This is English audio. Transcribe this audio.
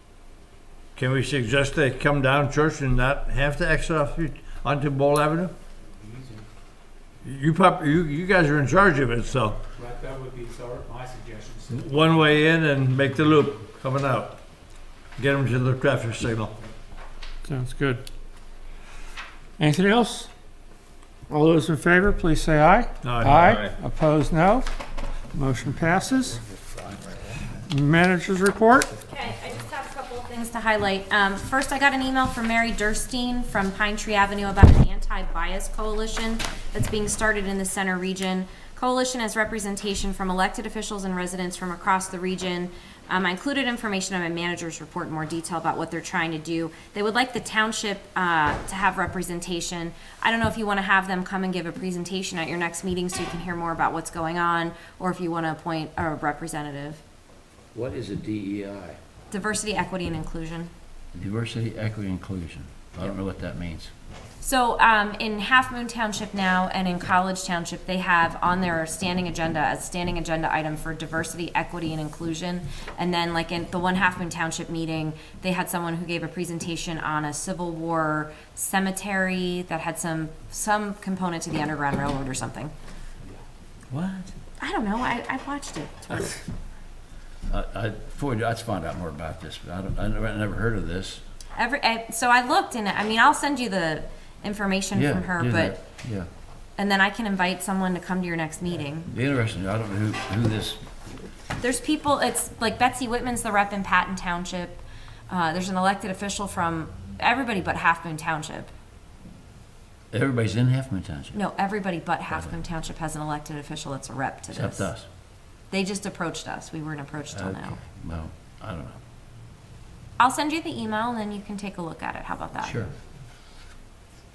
Can we suggest they come down church and not have to exit off the- onto Bowl Avenue? It'd be easier. You prob, you, you guys are in charge of it, so But that would be sort of my suggestion, so one way in and make the loop coming out. Get them to the traffic signal. Sounds good. Anything else? All those in favor, please say aye. Opposed, no. Motion passes. Managers report? Okay, I just have a couple of things to highlight. Um, first, I got an email from Mary Durstein from Pine Tree Avenue about an anti-bias coalition that's being started in the center region. Coalition has representation from elected officials and residents from across the region. Um, I included information on my manager's report in more detail about what they're trying to do. They would like the township, uh, to have representation. I don't know if you wanna have them come and give a presentation at your next meeting so you can hear more about what's going on, or if you wanna appoint a representative. What is a E DEI? Diversity, equity, and inclusion. Diversity, equity, inclusion. I don't know what that means. So um, in Half Moon Township now and in College Township, they have on their standing agenda a standing agenda item for diversity, equity, and inclusion. And then, like in the one Half Moon Township meeting, they had someone who gave a presentation on a Civil War cemetery that had some some component to the Underground Railroad or something. What? I don't know. I, I watched it. I, I, before, I'd find out more about this, but I don't, I never, I never heard of this. Every I, so I looked and I mean I'll send you the information Yeah, from her, do but that. Yeah, and then I can invite someone to come to your next meeting. Be interesting, I don't know who, who this, There's people, it's like Betsy Whitman's the rep in Patton Township. Uh, there's an elected official from everybody but Half Moon Township. everybody's in Half Moon Township, No, everybody but Half Moon Township has an elected official that's a rep to except this. us. They just approached us. We weren't approached till Okay. now. Well, I don't know. I'll send you the email and then you can take a look at it. How about that? Sure.